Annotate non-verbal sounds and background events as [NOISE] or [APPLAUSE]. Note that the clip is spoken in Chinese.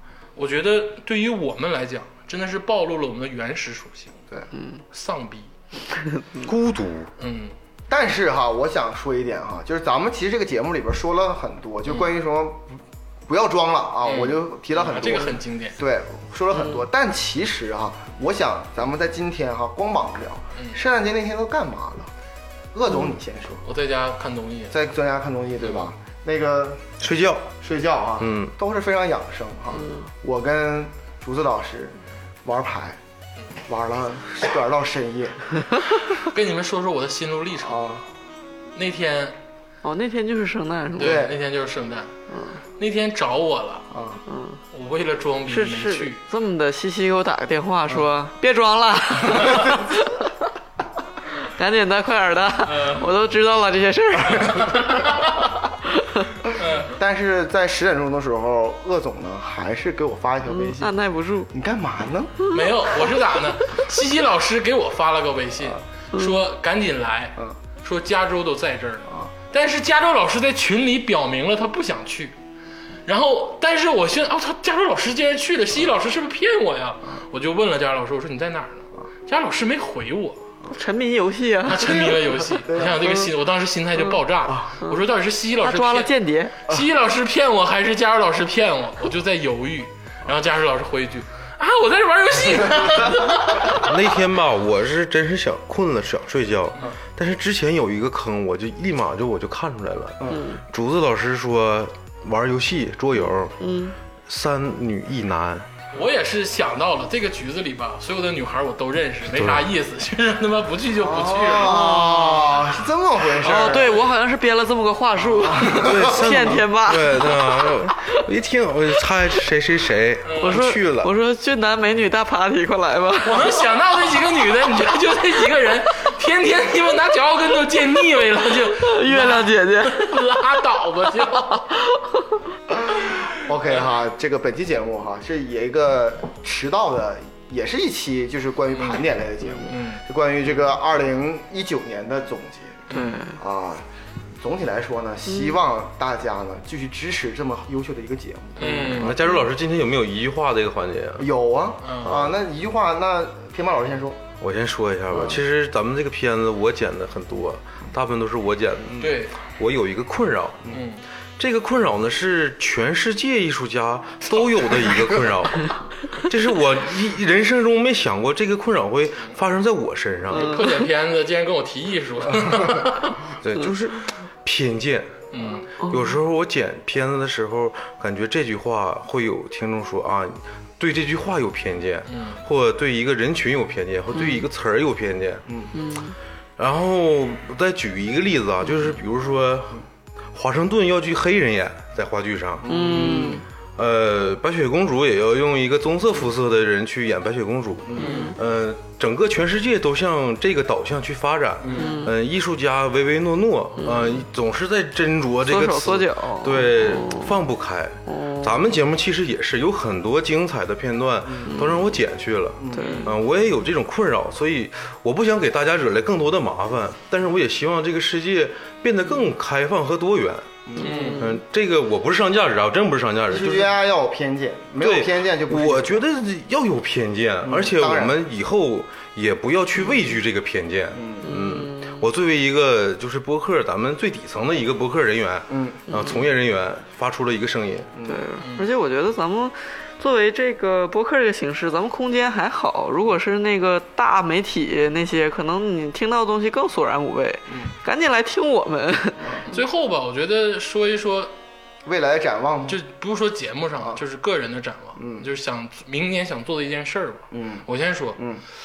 我觉得对于我们来讲，真的是暴露了我们的原始属性，对，丧逼。孤独，嗯但是哈，我想说一点哈，就是咱们其实这个节目里边说了很多，就关于什么不要装了啊，嗯我就提了很啊多，这个很嗯经典。对，说了很多。但其实哈，我想咱们在今天哈，光膀子聊，嗯圣诞节那天都干嘛了？鄂总，你先说，我在家看综艺，在专家看综艺对吧？那个睡觉，睡觉啊，嗯，都是非常养生哈。嗯我跟竹子老师玩牌，玩了玩到深夜跟你们说说我的心路历程。啊，那天，哦，那天就是圣诞是吗？对，对嗯那天就是圣诞。那天找我了，啊，我为了装逼是没是去。这么的，西西给我打个电话说、别装了，赶紧的，快点儿的，我都知道了这些事儿。但是在十点钟的时候，鄂总呢还是给我发一条微信，按嗯耐不住，你干嘛呢？没有，我是咋呢？西西老师给我发了个微信，说赶紧来，啊嗯说加州都在这儿呢啊。但是加州老师在群里表明了他不想去，然后但是我现在哦，他加州老师竟然去了，西西老师是不是骗我呀？我就问了加州老师，我说你在哪儿呢？加州老师没回我，沉迷游戏他啊，沉迷了游戏。你想想这个心，我当时心态就爆炸了。我说到底是西西老嗯他师抓了骗间谍，西西老师骗我还是加州老师骗我？我就在犹豫。然后加州老师回一句啊，我在这玩游戏 [LAUGHS] 呢。那天吧，我是真是想困了，想睡觉。但是之前有一个坑，我就立马就我就看出来了。嗯，竹子老师说玩游戏桌游，嗯，三女一男，我也是想到了这个局子里吧，所有的女孩我都认识，没啥意思， [LAUGHS] 就让他妈不去就不去了。哦，是这么回事儿哦，对我好像是编了这么个话术， [LAUGHS] 对，三骗天霸。对，对啊，我一听我就猜谁谁谁，我说去了，我说俊男美女大 party，快来吧！ [LAUGHS] 我能想到这几个女的，你觉得就这几个人，天天你们拿脚后跟都见腻歪了，就 [LAUGHS] 月亮姐姐，拉倒吧就。 OK 哈，这个本期节目哈是一个迟到的，也是一期就是关于盘点类的节目，嗯，是关于这个二零一九年的总结对，啊。总体来说呢，希望大家呢继续支持这么优秀的一个节目。嗯，那加州老师今天有没有一句话这个环节啊？有啊嗯啊，那一句话，那天霸老师先说，我先说一下吧。其实咱们这个片子我剪的很多，大部分都是我剪的。对，我有一个困扰，嗯，这个困扰呢是全世界艺术家都有的一个困 [LAUGHS] 扰，这是我一人生中没想过这个困扰会发生在我身上。特写片子竟然跟我提艺术，对，就是偏见。嗯，有时候我剪片子的时候，感觉这句话会有听众说啊，对这句话有偏见，嗯或者对一个人群有偏见，或对一个词儿有偏见，嗯然后我再举一个例子啊，就是比如说，华盛顿要去黑人演在话剧上，嗯，呃，白雪公主也要用一个棕色肤色的人去演白雪公主，嗯，呃，整个全世界都向这个导向去发展，嗯，艺术家唯唯诺诺，呃，总是在斟酌这个嗯缩手词缩脚哦对，放不开。咱们节目其实也是有很多精彩的片段都让我剪去了，嗯对，嗯，我也有这种困扰，所以我不想给大家惹来更多的麻烦，但是我也希望这个世界变得更开放和多元。嗯这个我不是上价值啊，我真不是上价值，艺就术是家要有偏见，没对有偏见就不是我觉得要有偏见，而且当我然们以后也不要去畏惧这个偏见。嗯，我作为一个就是播客咱们最底层的一个播客人员，嗯啊，从业人员发出了一个声音，对，而且我觉得咱们作为这个播客这个形式，咱们空间还好。如果是那个大媒体那些，可能你听到的东西更索然无味。赶紧来听我们，最后吧，我觉得说一说未来的展望吗？就不是说节目上，就是个人的展望，嗯，就是想明年想做的一件事儿吧。嗯，我先说，嗯，